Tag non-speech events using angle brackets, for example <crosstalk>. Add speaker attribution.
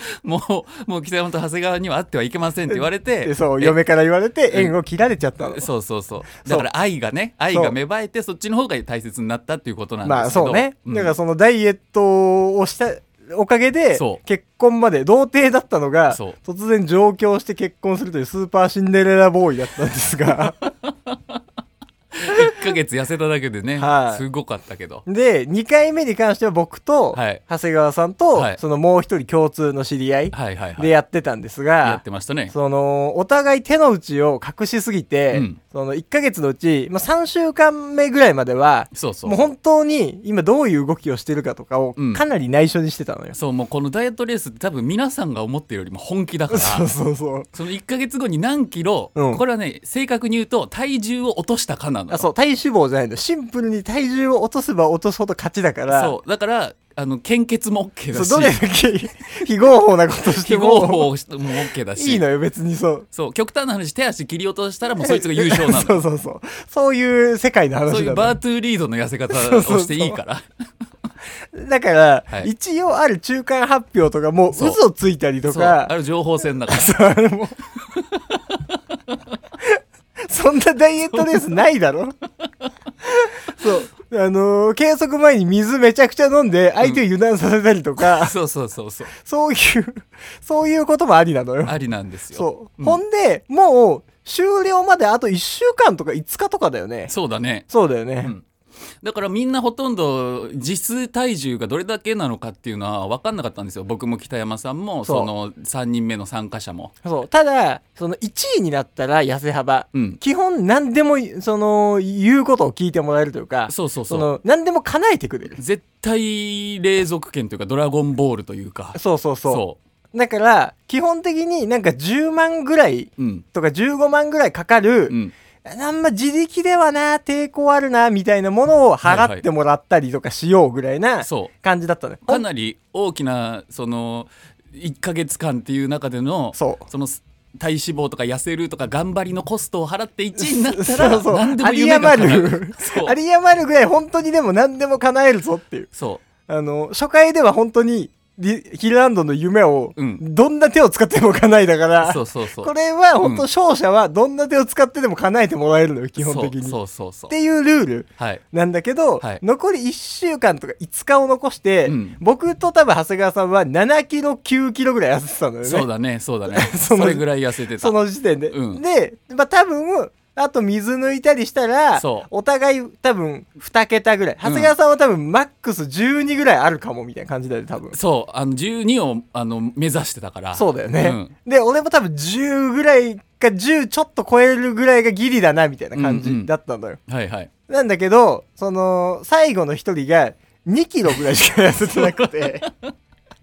Speaker 1: もうもう北山と長谷川には会ってはいけませんって言われ
Speaker 2: <laughs> で
Speaker 1: て
Speaker 2: そう
Speaker 1: え
Speaker 2: 嫁から言われて
Speaker 1: え
Speaker 2: 縁を切られちゃったの
Speaker 1: そうそうそうだから愛がね愛が芽生えてそっちの方が大切になったっていうことなんですけど
Speaker 2: まあそうね、
Speaker 1: ん
Speaker 2: だからそのダイエットをしたおかげで
Speaker 1: そう
Speaker 2: 結婚まで童貞だったのが
Speaker 1: そう
Speaker 2: 突然上
Speaker 1: <laughs>
Speaker 2: 京して結婚するというスーパーシンデレラボーイだったんですが
Speaker 1: 一ヶ月痩せただけでね、
Speaker 2: はい
Speaker 1: すごかったけど
Speaker 2: で、2回目に関しては僕と、
Speaker 1: はい
Speaker 2: 長谷川さんと、
Speaker 1: はい
Speaker 2: そのもう一人共通の知り合い
Speaker 1: はいはいはい
Speaker 2: でやってたんですが、
Speaker 1: やってましたね
Speaker 2: その、お互い手の内を隠しすぎて、
Speaker 1: うん
Speaker 2: その1ヶ月のうち、まあ、3週間目ぐらいまでは、
Speaker 1: そうそう
Speaker 2: もう本当に今どういう動きをしてるかとかを
Speaker 1: うん
Speaker 2: かなり内緒にしてたのよ。
Speaker 1: そうもうこのダイエットレースって多分皆さんが思ってるよりも本気だから
Speaker 2: そうそうそう。
Speaker 1: その1か月後に何キロ、
Speaker 2: うん
Speaker 1: これはね正確に言うと体重を落としたかなのよ
Speaker 2: あそう体脂肪じゃないのシンプルに体重を落とせば落とすほど勝ちだから
Speaker 1: そうだからあの献血も OK だし
Speaker 2: そうどれだけ <laughs> 非合法なことして
Speaker 1: 非
Speaker 2: も
Speaker 1: 合法をしても OK だし
Speaker 2: いいのよ別にそう
Speaker 1: そう極端な話手足切り落としたらもうそいつが優勝なの
Speaker 2: <laughs> そ
Speaker 1: よ
Speaker 2: うそうそうそういう世界の話だ
Speaker 1: そういう
Speaker 2: と思う
Speaker 1: バートゥーリードの痩せ方
Speaker 2: そうそうそう
Speaker 1: をしていいから
Speaker 2: だから、
Speaker 1: はい
Speaker 2: 一応ある中間発表とかもう
Speaker 1: そう
Speaker 2: 嘘ついたりと
Speaker 1: そうあ
Speaker 2: か
Speaker 1: る情報戦だから
Speaker 2: <laughs> そうあれもそんなダイエットレースないだろそうあのー計測前に水めちゃくちゃ飲んで相手を油断させたりと
Speaker 1: <laughs>
Speaker 2: か、
Speaker 1: そうそうそうそう
Speaker 2: そういうそういうこともありなのよ
Speaker 1: ありなんですよ
Speaker 2: そう、
Speaker 1: うん
Speaker 2: ほんでもう終了まであと1週間とか5日とかだよね
Speaker 1: そうだね
Speaker 2: そうだよね、
Speaker 1: うんだからみんなほとんど実数体重がどれだけなのかっていうのは分かんなかったんですよ僕も北山さんも
Speaker 2: そ
Speaker 1: そ
Speaker 2: う
Speaker 1: の3人目の参加者も
Speaker 2: そうただその1位になったら痩せ幅、
Speaker 1: うん
Speaker 2: 基本何でもその言うことを聞いてもらえるというか
Speaker 1: そうそう
Speaker 2: そ
Speaker 1: そう
Speaker 2: の何でも叶えてくれる
Speaker 1: 絶対霊俗圏というかドラゴンボールというか
Speaker 2: そうそうそう
Speaker 1: そ
Speaker 2: だから基本的になんか10万ぐらいう
Speaker 1: うん
Speaker 2: とか15万ぐらいかかる、
Speaker 1: うん
Speaker 2: あんま自力ではな抵抗あるなみたいなものを払ってもらったりとかしようぐらいな
Speaker 1: そう
Speaker 2: 感じだったのよ、
Speaker 1: かなり大きなその1ヶ月間っていう中での
Speaker 2: そう
Speaker 1: その体脂肪とか痩せるとか頑張りのコストを払って1位になったら
Speaker 2: そうそう
Speaker 1: 何でも夢が叶
Speaker 2: 有り余
Speaker 1: う
Speaker 2: る
Speaker 1: そう
Speaker 2: あり余るぐらい本当にでも何でも叶えるぞっていう。
Speaker 1: そ
Speaker 2: あの、初回では本当にリヒルランドの夢を
Speaker 1: うん
Speaker 2: どんな手を使っても叶えたから、
Speaker 1: うそうそうそう
Speaker 2: これは本当勝者はどんな手を使ってでも叶えてもらえるのよ、基本的に。
Speaker 1: そうそうそう
Speaker 2: っ
Speaker 1: そう
Speaker 2: ていうルール。
Speaker 1: はい
Speaker 2: なんだけど、
Speaker 1: はい
Speaker 2: 残り1週間とか5日を残して、
Speaker 1: うん
Speaker 2: 僕と多分長谷川さんは7キロ9キロぐらい痩せてたのよね
Speaker 1: そうだねそうだね
Speaker 2: そ
Speaker 1: そ
Speaker 2: の
Speaker 1: れぐらい痩せてた
Speaker 2: <laughs> その時点で、
Speaker 1: うん
Speaker 2: で、まあ、多分あと水抜いたりしたら
Speaker 1: そう
Speaker 2: お互い多分2桁ぐらい長谷川さんは多分マックス12ぐらいあるかもみたいな感じだよね多分
Speaker 1: そうあの12をあの目指してたから
Speaker 2: そうだよね、
Speaker 1: ん
Speaker 2: で俺も多分10ぐらいか10ちょっと超えるぐらいがギリだなみたいな感
Speaker 1: うんう
Speaker 2: じ
Speaker 1: ん
Speaker 2: だったのよ、
Speaker 1: はいはい
Speaker 2: なんだけどその最後の1人が2キロぐらいしか痩せてなくて